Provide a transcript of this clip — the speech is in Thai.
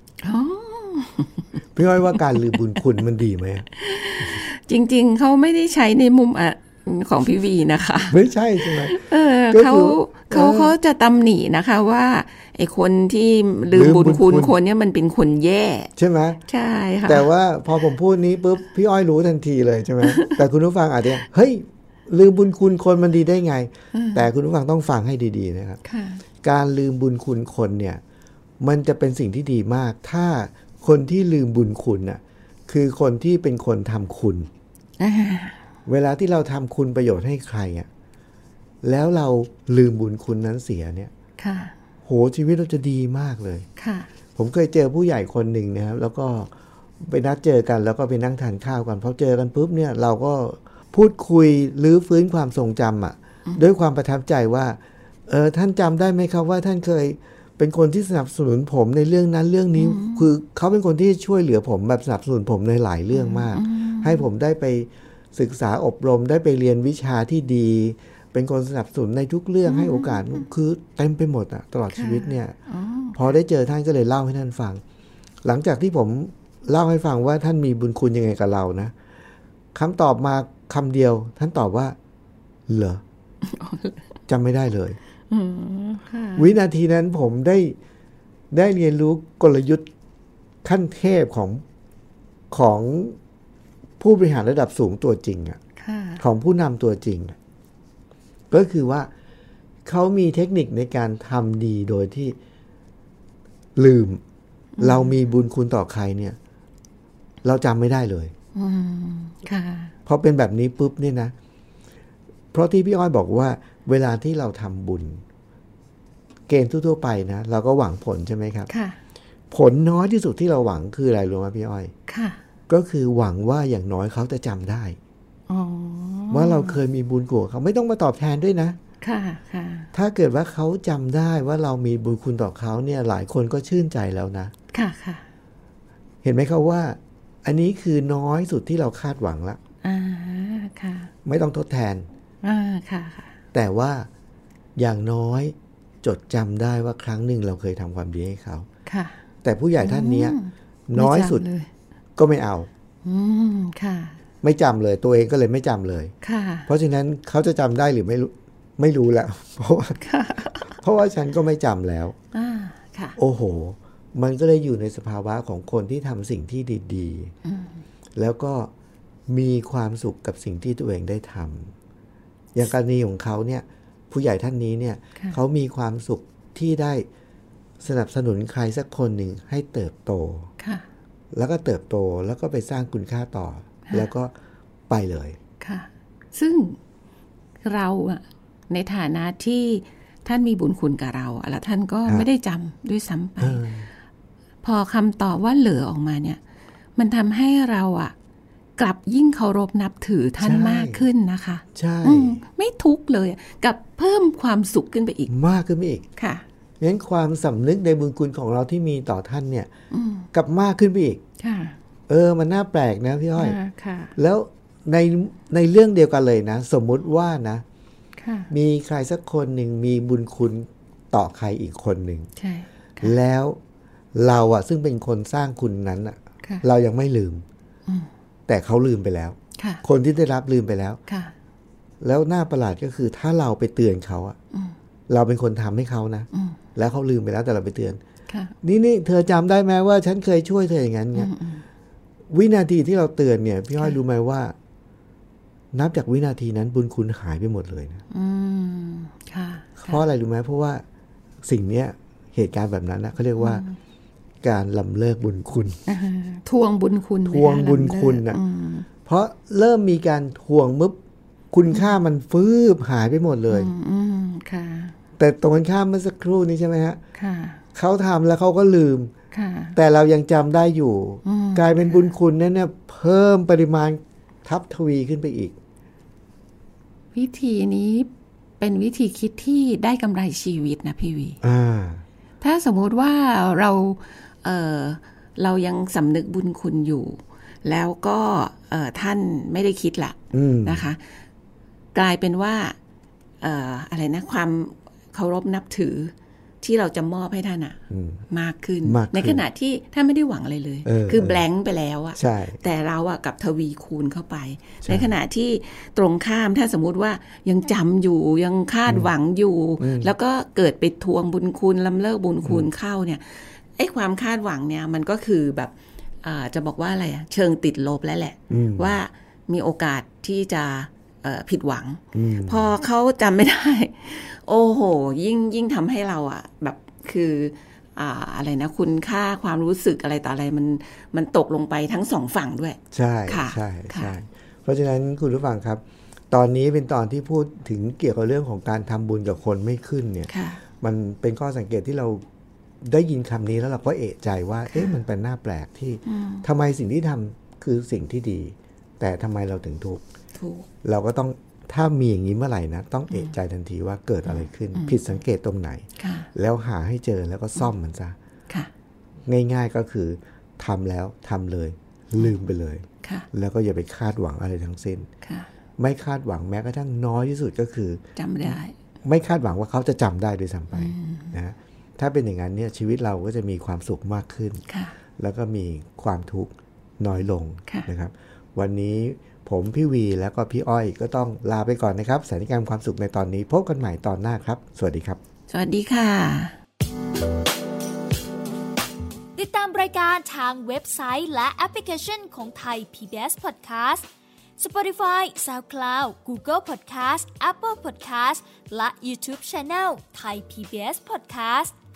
อ๋อ พี่อ้อยว่าการลืมบุญคุณมันดีไหม จริง ๆ เขาไม่ได้ใช้ในมุมอะของพี่วีนะคะ ไม่ใช่ใช่ไหม เออ ก็ เขา คือ เขา เออ เขาจะตำหนินะคะว่าไอ้คนที่ลืม ลืมบุญบุญคุณ คุณ คนเนี่ยมันเป็นคนแย่ ใช่ไหม ใช่ค่ะ แต่ว่าพอผมพูดนี้ปุ๊บพี่อ้อยรู้ทันทีเลยใช่ไหม แต่คุณผู้ฟังอาจจะเฮ้ย ลืมบุญคุณคนมันดีได้ไง แต่คุณผู้ฟังต้องฟังให้ดีๆนะครับ ค่ะ การลืมบุญคุณคนเนี่ย มันจะเป็นสิ่งที่ดีมาก ถ้าคนที่ลืมบุญคุณน่ะคือคนที่เป็นคนทำคุณ อ่า เวลาที่เราทำคุณประโยชน์ให้ใครอ่ะแล้วเราลืมบุญคุณนั้นเสียเนี่ย ค่ะ โหชีวิตเราจะดีมากเลย ค่ะ ผมเคยเจอผู้ใหญ่คนหนึ่งนะครับแล้วก็ไปนัดเจอกันแล้วก็ไปนั่งทานข้าวกันพอเจอกันปุ๊บเนี่ยเราก็พูดคุยรื้อฟื้นความทรงจำอ่ะ ด้วยความประทับใจว่าเออท่านจำได้ไหมครับว่าท่านเคยเป็นคนที่สนับสนุนผมในเรื่องนั้นเรื่องนี้ คือเขาเป็นคนที่ช่วยเหลือผมแบบสนับสนุนผมในหลายเรื่องมาก ให้ผมได้ไปศึกษาอบรมได้ไปเรียนวิชาที่ดี เป็นคนสนับสนุนในทุกเรื่องให้โอกาสคือเต็มไปหมดอ่ะตลอดชีวิตเนี่ย อ๋อ พอได้เจอท่านก็เลยเล่าให้ท่านฟัง หลังจากที่ผมเล่าให้ฟังว่าท่านมีบุญคุณยังไงกับเรานะคำตอบมาคำเดียว ท่านตอบว่า เหรอจำไม่ได้เลย อืมค่ะ วินาทีนั้นผมได้ได้เรียนรู้กลยุทธ์ขั้นเทพของของผู้บริหารระดับสูงตัวจริงอะ ค่ะ ของผู้นำตัวจริงอะก็คือว่าเขามีเทคนิคในการทำดีโดยที่ลืม เรามีบุญคุณต่อใครเนี่ย เราจำไม่ได้เลย อืมค่ะ พอเป็นแบบนี้ปุ๊บเนี่ยนะ เพราะที่พี่อ้อยบอกว่า เวลาที่เราทำบุญ เกณฑ์ทั่วๆไปนะเราก็หวังผลใช่ไหมครับ ค่ะ ผลน้อยที่สุดที่เราหวังคืออะไรรู้ไหมพี่อ้อย ค่ะ ก็คือหวังว่าอย่างน้อยเขาจะจำได้ อ๋อ ว่าเราเคยมีบุญคุณกับเขาไม่ต้องมาตอบแทนด้วยนะ ค่ะ ค่ะ ถ้าเกิดว่าเขาจำได้ว่าเรามีบุญคุณต่อเขาเนี่ย หลายคนก็ชื่นใจแล้วนะ ค่ะ ค่ะ เห็นไหมครับว่า อันนี้คือน้อยสุดที่เราคาดหวังละ อ่า ค่ะ ไม่ต้องทดแทน อ่า ค่ะ ค่ะ แต่ว่าอย่างน้อยจดจำได้ว่าครั้งหนึ่งเราเคยทำความดีให้เขา ค่ะ แต่ผู้ใหญ่ท่านเนี้ย ไม่ น้อยสุด จำเลย ก็ไม่เอา อืม ค่ะ ไม่จำเลย ตัวเองก็เลยไม่จำเลย ค่ะ เพราะฉะนั้นเขาจะจำได้หรือไม่รู้ไม่รู้ละเพราะว่า ค่ะ เพราะว่าฉันก็ไม่จำแล้ว อ่า ค่ะ โอ้โห มันก็เลยอยู่ในสภาวะของคนที่ทำสิ่งที่ดีๆ แล้วก็มีความสุขกับสิ่งที่ตัวเองได้ทำ อย่างกรณีของเขาเนี่ย ผู้ใหญ่ท่านนี้เนี่ย ค่ะ เขามีความสุขที่ได้สนับสนุนใครสักคนหนึ่งให้เติบโต ค่ะ แล้วก็เติบโต แล้วก็ไปสร้างคุณค่าต่อ แล้วก็ไปเลย ค่ะ ซึ่งเราอะในฐานะที่ท่านมีบุญคุณกับเราอะแล้วท่านก็ ฮะ ไม่ได้จำด้วยซ้ำไป เออ พอคำตอบว่าเหลือออกมาเนี่ย มันทำให้เราอะกลับยิ่งเคารพนับถือท่านมากขึ้นนะคะ ใช่ อืมไม่ทุกข์เลยอะกับเพิ่มความสุขขึ้นไปอีก มากขึ้นไปอีก ค่ะ งั้นความสำนึกในบุญคุณของเราที่มีต่อท่านเนี่ยกลับมากขึ้นไปอีก ค่ะ เออ มันน่าแปลกนะพี่อ้อย ค่ะค่ะ แล้วในในเรื่องเดียวกันเลยนะ สมมุติว่านะ ค่ะ มีใครสักคนหนึ่งมีบุญคุณต่อใครอีกคนหนึ่ง ใช่ แล้วเราอะซึ่งเป็นคนสร้างคุณนั้นอะ ค่ะ เรายังไม่ลืม แต่เขาลืมไปแล้ว ค่ะ คนที่ได้รับลืมไปแล้ว ค่ะ แล้วหน้าประหลาดก็คือถ้าเราไปเตือนเขาอะเราเป็นคนทำให้เขานะ อืม แล้วเขาลืมไปแล้วแต่เราไปเตือน ค่ะ นี่นี่เธอจำได้ไหมว่าฉันเคยช่วยเธออย่างนั้นไงวินาทีที่เราเตือนเนี่ย พี่อ้อยรู้ไหมว่า นับจากวินาทีนั้นบุญคุณหายไปหมดเลยนะ อืมค่ะ เพราะอะไรรู้ไหมเพราะว่าสิ่งเนี้ยเหตุการณ์แบบนั้นนะเขาเรียกว่า การลำเลิกบุญคุณ อ่าทวงบุญคุณ ทวงบุญคุณ นะ นะเพราะเริ่มมีการทวงมึบคุณค่ามันฟืบหายไปหมดเลย อืมอืมค่ะ แต่ตรงกันข้ามเมื่อสักครู่นี้ใช่ไหมฮะ ค่ะ เขาทำแล้วเขาก็ลืม ค่ะ แต่เรายังจำได้อยู่ อืม กลายเป็นบุญคุณนั้นเนี่ยเพิ่มปริมาณทับทวีขึ้นไปอีก วิธีนี้เป็นวิธีคิดที่ได้กำไรชีวิตนะพี่วี อ่า ถ้าสมมุติว่าเราเอ่อเรายังสำนึกบุญคุณอยู่ แล้วก็เอ่อท่านไม่ได้คิดละ อืม นะคะ กลายเป็นว่าเอ่ออะไรนะความเคารพนับถือที่เราจะมอบให้ท่านอะมากขึ้น มากขึ้น ในขณะที่ท่านไม่ได้หวังอะไรเลย เออ คือ เออ แบงค์ไปแล้วอะ ใช่ แต่เราอะกลับทวีคูณเข้าไป ในขณะที่ตรงข้ามถ้าสมมุติว่ายังจำอยู่ยังคาดหวังอยู่ แล้วก็เกิดไปทวงบุญคุณลำเลิกบุญคุณเข้าเนี่ยไอ้ความคาดหวังเนี่ยมันก็คือแบบอ่าจะบอกว่าอะไรอะเชิงติดลบแล้วแหละ ว่ามีโอกาสที่จะเอ่อผิดหวัง อืม พอ เขาจำไม่ได้ โอ้โห ยิ่งยิ่งทำให้เราอะแบบคือ อ่าอะไรนะคุณค่าความรู้สึกอะไรต่ออะไรมันมันตกลงไปทั้งสองฝั่งด้วย ใช่ ค่ะ ใช่ ค่ะ ใช่เพราะฉะนั้นคุณผู้ฟังครับ ตอนนี้เป็นตอนที่พูดถึงเกี่ยวกับเรื่องของการทำบุญกับคนไม่ขึ้นเนี่ย ค่ะ มันเป็นข้อสังเกตที่เราได้ยินคำนี้แล้วเราก็เอะใจว่า เอ๊ะมันเป็นหน้าแปลกที่ อืม ทำไมสิ่งที่ทำคือสิ่งที่ดี แต่ทำไมเราถึงทุกข์ ถูก เราก็ต้องถ้ามีอย่างนี้เมื่อไหร่นะ ต้องเอะใจทันทีว่าเกิดอะไรขึ้น ผิดสังเกตตรงไหน ค่ะ แล้วหาให้เจอแล้วก็ซ่อมมันซะ ค่ะ ง่าย ๆก็คือทำแล้วทำเลย ลืมไปเลย ค่ะ แล้วก็อย่าไปคาดหวังอะไรทั้งสิ้น ค่ะ ไม่คาดหวังแม้กระทั่งน้อยที่สุดก็คือ จำได้ ไม่คาดหวังว่าเขาจะจำได้ด้วยซ้ำไปนะฮะถ้าเป็นอย่างนั้นเนี่ยชีวิตเราก็จะมีความสุขมากขึ้น ค่ะ แล้วก็มีความทุกข์น้อยลง ค่ะ นะครับ วันนี้ผมพี่วีแล้วก็พี่อ้อยก็ต้องลาไปก่อนนะครับสถานการณ์ความสุขในตอนนี้พบกันใหม่ตอนหน้าครับ สวัสดีครับ สวัสดีค่ะ ติดตามรายการทางเว็บไซต์และแอปพลิเคชันของไทย PBS Podcast Spotify SoundCloud Google Podcast Apple Podcast และ YouTube Channel ไทย PBS Podcast